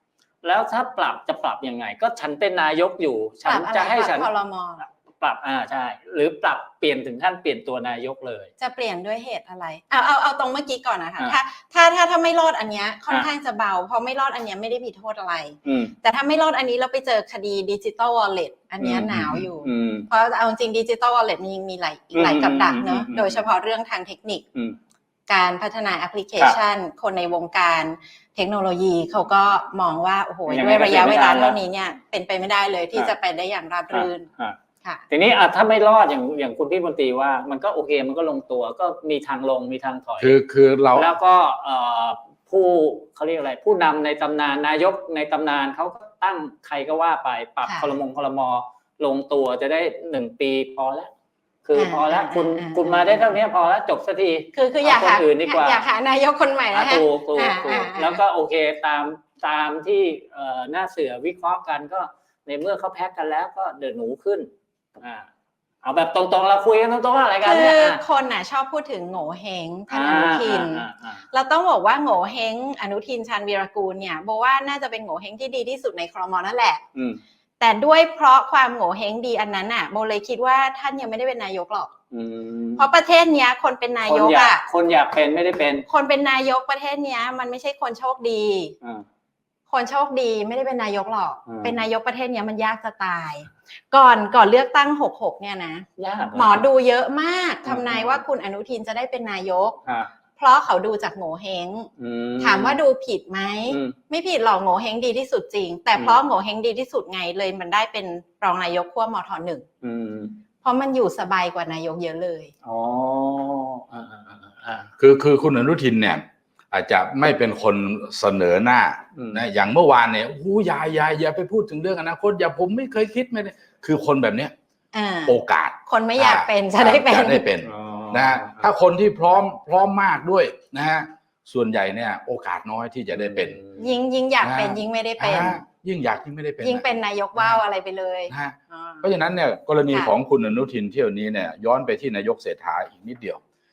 แล้วถ้าปรับจะปรับยังไง ก็ฉันเป็นนายกอยู่ปฉันรับอะไรจะให้ฉันคอรมอ ปรับอ่าใช่หรือปรับเปลี่ยนถึงขั้นเปลี่ยนตัวนายกเลย จะเปลี่ยนด้วยเหตุอะไรเอาเอาเอาตรงเมื่อกี้ก่อนนะคะอ่าถ้าถ้าถ้าถ้าไม่รอดอันเนี้ยค่อนอ่าข้างจะเบาเพราะไม่รอดอันเนี้ยไม่ได้มีโทษอะไรอืมแต่ถ้าไม่รอดอันนี้เราไปเจอคดีดิจิ t a ลวอลเล็ตอันเนี้ยอืมหนาวอยู่อืมเพราะเอาจริงดิจิ t a ลวอลเล็ตมันยังมีหลายอีกหลายอืมกับดักเนอะอืมอืมโดยเฉพาะเรื่องทางเทคนิคอืมการพัฒนาแอปพลิเคชัน คนในวงการเทคโนโลยีเขาก็มองว่าโอ้โหยังไงด้วยระยะก็เป็นเวไม่ได้ลาละเท่านี้เนี่ยเป็นไปไม่ได้เลยที่อะจะไปได้อย่างราบรื่นอ่าค่ะ ทีนี้อะถ้าไม่รอดอย่างอย่างคุณพี่มนตรีว่า มันก็โอเคมันก็ลงตัวก็มีทางลงมีทางถอย คือคือเราแล้วก็เอ่อผู้เขาเรียกอะไร ผู้นำในตำนานนายกในตำนานเขาก็ตั้งใครก็ว่าไปปรับค่ะคอรมงคอรมอลงตัวจะได้หนึ่งปีพอแล้วคือพอแล้วอ่าคุณอ่าคุณมาได้เท่านี้พอแล้วจบสักทีคือคืออยากเอาหาคนอื่นดีกว่าอยากหานายกคนใหม่อะนะฮะถูกถูกอ่าถูอ่ากอ่าแล้วก็โอเคตามตามที่เอ่อหน้าเสือวิเคราะห์กันก็ในเมื่อเขาแพ็กกันแล้วก็เดินหนูขึ้น อ่าเอาแบบตรงๆเราคุยกันตรงๆอะไรกันคืเนี่อยอะคนน่ะชอบพูดถึงโง่เฮงท่านออ่านุทินอ่าอ่าเราต้องบอกว่าโง่เฮงอนุทินชาญวีรกูลเนี่ยบอกว่าน่าจะเป็นโง่เฮงที่ดีที่สุดในครมนั่นแหละ อืมแต่ด้วยเพราะความโง่เฮงดีอันนั้นน่ะโบเลยคิดว่าท่านยังไม่ได้เป็นนายกหรอก อืมเพราะประเทศเนี้ยคนเป็นนายกคนอยากอะคนอยากเป็นไม่ได้เป็นคนเป็นนายกประเทศเนี้ย มันไม่ใช่คนโชคดี อ่า คนโชคดีไม่ได้เป็นนายกหรอก อืม เป็นนายกประเทศเนี้ยมันยากจะตาย ก่อนก่อนเลือกตั้งหกหกเนี่ยนะ ยากหมอดูเยอะมากอืมทำนายว่าคุณอนุทินจะได้เป็นนายก อ่าเพราะเขาดูจากโง่เฮงอืถามว่าดูผิดไหม อืม ไม่ผิดหรอกโง่เฮงดีที่สุดจริง แต่อืม เพราะโง่เฮงดีที่สุดไงเลยมันได้เป็นรองนายกขั้วมทหนึ่งอืม เพราะมันอยู่สบายกว่านายกเยอะเลย อ๋ออ่าอ่าอ่าอ่าคือคือคุณอนุทินเนี่ย อาจจะไม่เป็นคนเสนอหน้าอืมนะอย่างเมื่อวานเนี่ยโอ้โหอย่าอย่าอย่าไปพูดถึงเรื่องอนาคตอย่าผมไม่เคยคิดไม่ได้คือคนแบบเนี้ยอ่าโอกาส คนไม่อยากเป็นจะได้เป็นจะได้เป็นอ๋อนะฮะถ้าคนที่พร้อมพร้อมมากด้วยนะฮะส่วนใหญ่เนี่ยโอกาสน้อยที่จะได้เป็น ยิ่งยิ่งอยากเป็นอ่ายิ่ยิ่งไม่ได้เป็นอ่ายิ่งอยากยิ่งไม่ได้เป็น ยิ่งเป็นนายกว่าวอะไรไปเลยนะฮะอ่าเพราะฉะนั้นเนี่ยกรณีค่ะของคุณอนุทินเที่ยวนี้เนี่ยย้อนไปที่นายกเศรษฐาอีกนิดเดียว